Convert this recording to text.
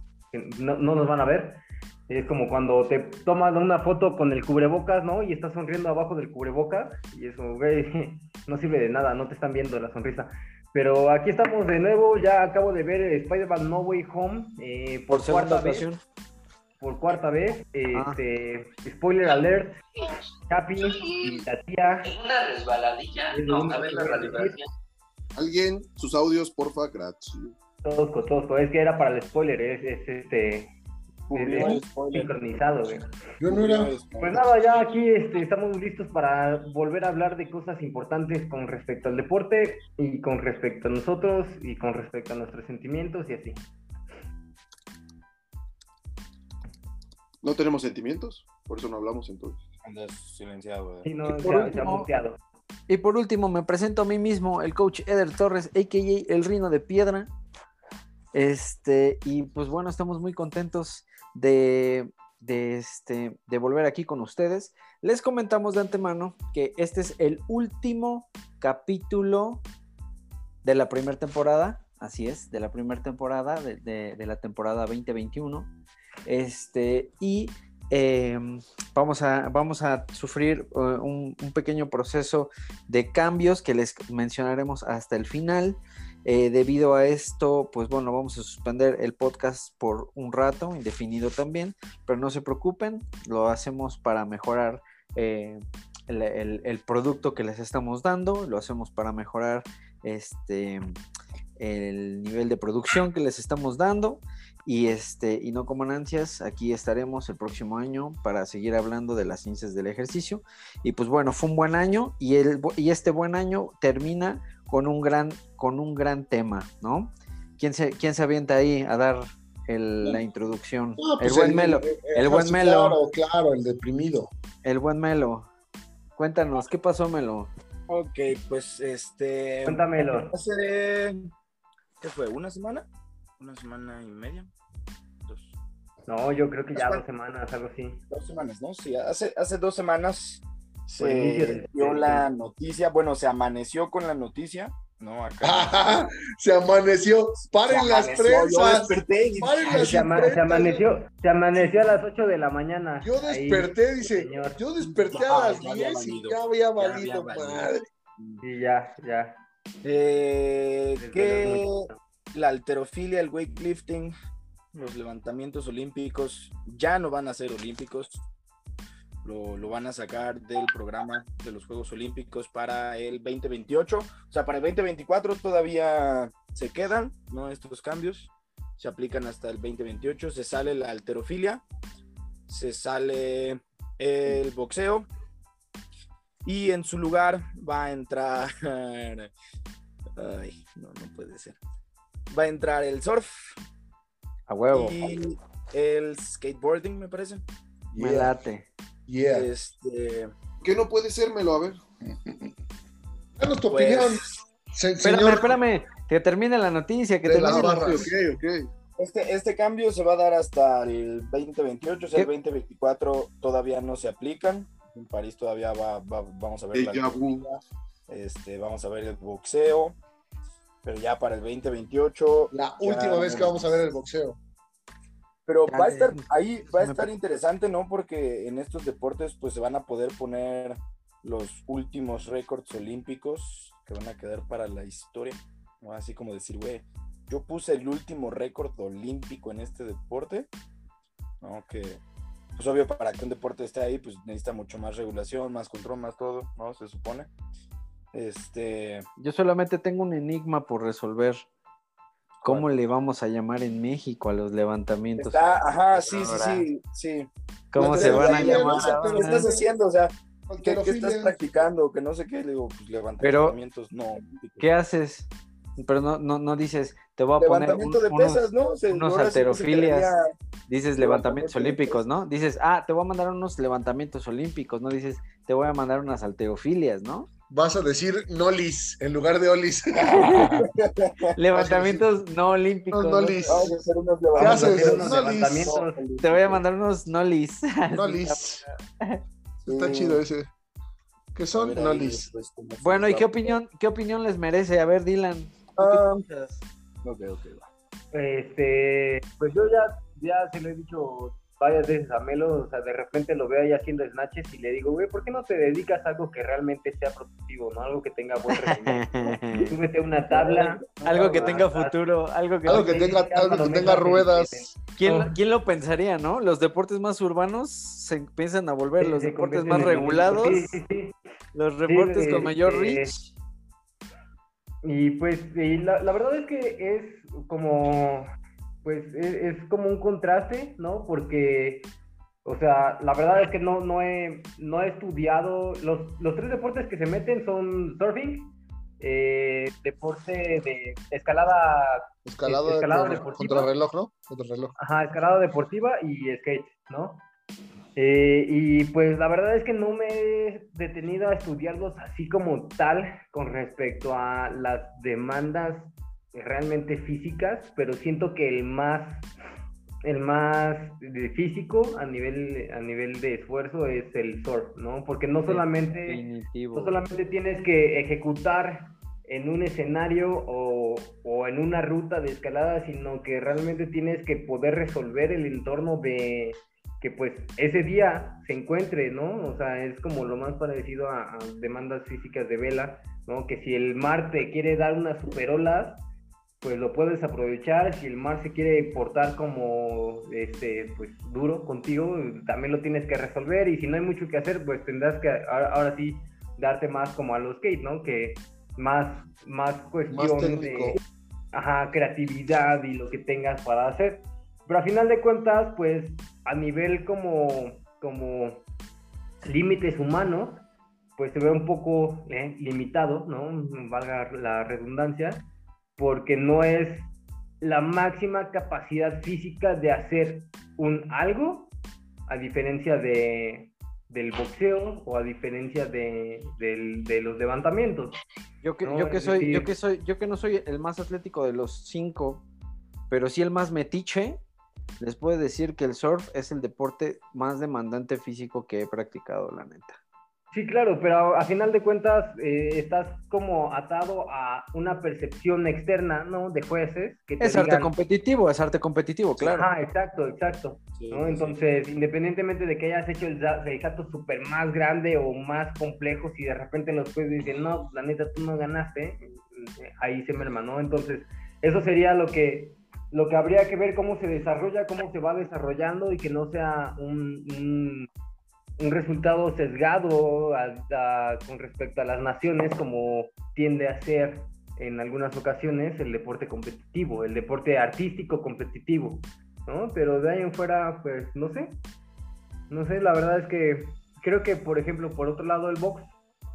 no, no, nos van a ver. Es como cuando te toman una foto con el cubrebocas, ¿no? Y estás sonriendo abajo del cubrebocas. Y eso, güey, no sirve de nada, no te están viendo la sonrisa. Pero aquí estamos de nuevo, ya acabo de ver Spider-Man No Way Home eh, por, cuarta vez. Por cuarta vez. Ah. Este, spoiler alert. Happy y la tía. Una resbaladilla. No, a ver la Alguien, sus audios, porfa, gracias. Tosco, tosco. Es que era para el spoiler, es, es este sincronizado, Yo no era. Pues nada, ya aquí este, estamos listos para volver a hablar de cosas importantes con respecto al deporte y con respecto a nosotros y con respecto a nuestros sentimientos y así. No tenemos sentimientos, por eso no hablamos entonces. Andas silenciado. Sí, no, y, por último, y por último, me presento a mí mismo, el coach Eder Torres, a.k.a. El Rino de Piedra. Este, y pues bueno, estamos muy contentos de, este, de volver aquí con ustedes. Les comentamos de antemano que este es el último capítulo de la primera temporada, así es, de la primera temporada, de, la temporada 2021. Este, y em, vamos, a, vamos a sufrir un, un, pequeño proceso de cambios que les mencionaremos hasta el final. Eh, debido a esto, pues bueno, vamos a suspender el podcast por un rato, indefinido también, pero no se preocupen, lo hacemos para mejorar eh, el, producto que les estamos dando, lo hacemos para mejorar este el nivel de producción que les estamos dando y este y no como ansias aquí estaremos el próximo año para seguir hablando de las ciencias del ejercicio. Y pues bueno fue un buen año y el y este buen año termina con un gran con un gran tema no quién se quién se avienta ahí a dar el- la introducción Ah, el pues buen melo el ajá, buen sí, Melo. Claro, claro, el deprimido. el buen melo cuéntanos qué pasó melo Ok, pues este. Cuéntamelo. Hace. ¿Qué fue? ¿Una semana? ¿Una semana y media? Dos, No, yo creo que ya dos semanas, algo así. dos semanas, ¿no? Sí, hace, hace dos semanas se dio la noticia, bueno, se amaneció con la noticia, ¿no? Acá. se amaneció. Paren Se las amaneció, Yo prensas. desperté y Paren Ay, las se, ama- se imprensas. amaneció, se amaneció a las 8 de la mañana. Yo Ahí, desperté, dice. señor. Yo desperté Ya, a las ya había 10 y ya había Ya valido había valido. madre. Sí, ya, ya. Eh, que la alterofilia, el weightlifting, los levantamientos olímpicos ya no van a ser olímpicos. Lo, lo van a sacar del programa de los Juegos Olímpicos para el 2028. O sea, para el 2024 todavía se quedan, ¿no? Estos cambios se aplican hasta el 2028. Se sale la alterofilia, se sale el boxeo y en su lugar va a entrar. Ay, no, no puede ser. Va a entrar el surf a huevo y el skateboarding, me parece. me late yeah. Este, ¿Qué no puede sérmelo? A ver. Danos tu pues, opinión, se- espérame señor. espérame que termine la noticia que termine la. Este, este cambio se va a dar hasta el 2028, o sea, el ¿Qué? 2024 todavía no se aplican. En París todavía va, va- vamos a ver la este, vamos a ver el boxeo, pero ya para el 2028. La última vez que vamos a ver el boxeo. Pero va a estar ahí, va a estar interesante, ¿no? Porque en estos deportes, pues se van a poder poner los últimos récords olímpicos que van a quedar para la historia. ¿no? Así como decir, güey, yo puse el último récord olímpico en este deporte. ¿no? Que, pues obvio, para que un deporte esté ahí, pues necesita mucho más regulación, más control, más todo, ¿no? Se supone. Este, Yo solamente tengo un enigma por resolver. ¿Cómo le vamos a llamar en México a los levantamientos? está, ajá, sí, sí, sí, sí. ¿Cómo No, se pero van a llamar? no sé, estás haciendo? O sea, ¿Qué, qué estás practicando? Que no sé qué, le digo, pues levantamientos no. ¿Qué haces? Pero no, no, no dices, te voy a poner Levantamiento un- de unos- pesas, ¿no? Se- unos quedaría- dices levantamientos olímpicos, ¿no? Dices, ah, te voy a mandar unos levantamientos olímpicos, ¿no? Dices, te voy a mandar unas halterofilias, ¿no? Vas a decir Nolis en lugar de Olis. Levantamientos no olímpicos. No, ¿no? Nolis. Te voy a mandar unos nolis. Nolis. Sí. Está chido ese. ¿Qué son? ver Nolis. Bueno, ¿y qué opinión, qué opinión les merece? A ver, Dylan. Ah, ok, ok, va. Este, pues yo ya, ya se lo he dicho varias veces a Melo, o sea, de repente lo veo ahí haciendo snatches y le digo, güey, ¿por qué no te dedicas a algo que realmente sea productivo, ¿no? Algo que tenga buen rendimiento. Súbete a una tabla. algo que tenga futuro, algo que, Algo que Sí, tenga, algo que tenga ruedas. ¿Quién, Oh. quién lo pensaría, no? Los deportes más urbanos se empiezan a volver sí, los deportes más regulados, Sí, sí, sí. los deportes de- con mayor de- reach. Y pues y la, la verdad es que es como, pues es, es como un contraste, ¿no? Porque, o sea, la verdad es que no, no, he, no he estudiado, los, los tres deportes que se meten son surfing, eh, deporte de escalada, Escalada, Escalada con- deportiva. contra reloj, ¿no? Contra reloj. ajá, escalada deportiva y skate, ¿no? Eh, y pues la verdad es que no me he detenido a estudiarlos así como tal con respecto a las demandas realmente físicas, pero siento que el más el más físico a nivel a nivel de esfuerzo es el surf, ¿no? Porque no solamente Definitivo. no solamente tienes que ejecutar en un escenario o, o en una ruta de escalada, sino que realmente tienes que poder resolver el entorno de que pues ese día se encuentre, ¿no? O sea, es como lo más parecido a, a demandas físicas de vela, ¿no? Que si el mar te quiere dar unas superolas, pues lo puedes aprovechar. Si el mar se quiere portar como este, pues duro contigo, también lo tienes que resolver. Y si no hay mucho que hacer, pues tendrás que ahora, ahora sí darte más como a los skate, ¿no? Que más, más cuestión de ajá, creatividad y lo que tengas para hacer. Pero a final de cuentas, pues a nivel como, como límites humanos, pues se ve un poco eh, limitado, ¿no? Valga la redundancia, porque no es la máxima capacidad física de hacer un algo, a diferencia de, del boxeo o a diferencia de, de los levantamientos. Yo que, No, yo que soy, yo que soy, yo que no soy el más atlético de los cinco, pero sí el más metiche, les puedo decir que el surf es el deporte más demandante físico que he practicado, la neta. Sí, claro, pero a final de cuentas eh, estás como atado a una percepción externa, ¿no? De jueces que te Es arte competitivo, es arte competitivo, claro. Ajá, exacto, exacto. Sí, ¿no? sí. Entonces, independientemente de que hayas hecho el, el salto súper más grande o más complejo, si de repente los jueces dicen, no, la neta, tú no ganaste, ahí se merma, ¿no? Entonces, eso sería lo que, lo que habría que ver cómo se desarrolla, cómo se va desarrollando y que no sea un, un, un resultado sesgado con respecto a las naciones como tiende a ser en algunas ocasiones el deporte competitivo, el deporte artístico competitivo. ¿no? Pero de ahí en fuera, pues no sé. No sé, la verdad es que creo que, por ejemplo, por otro lado, el box,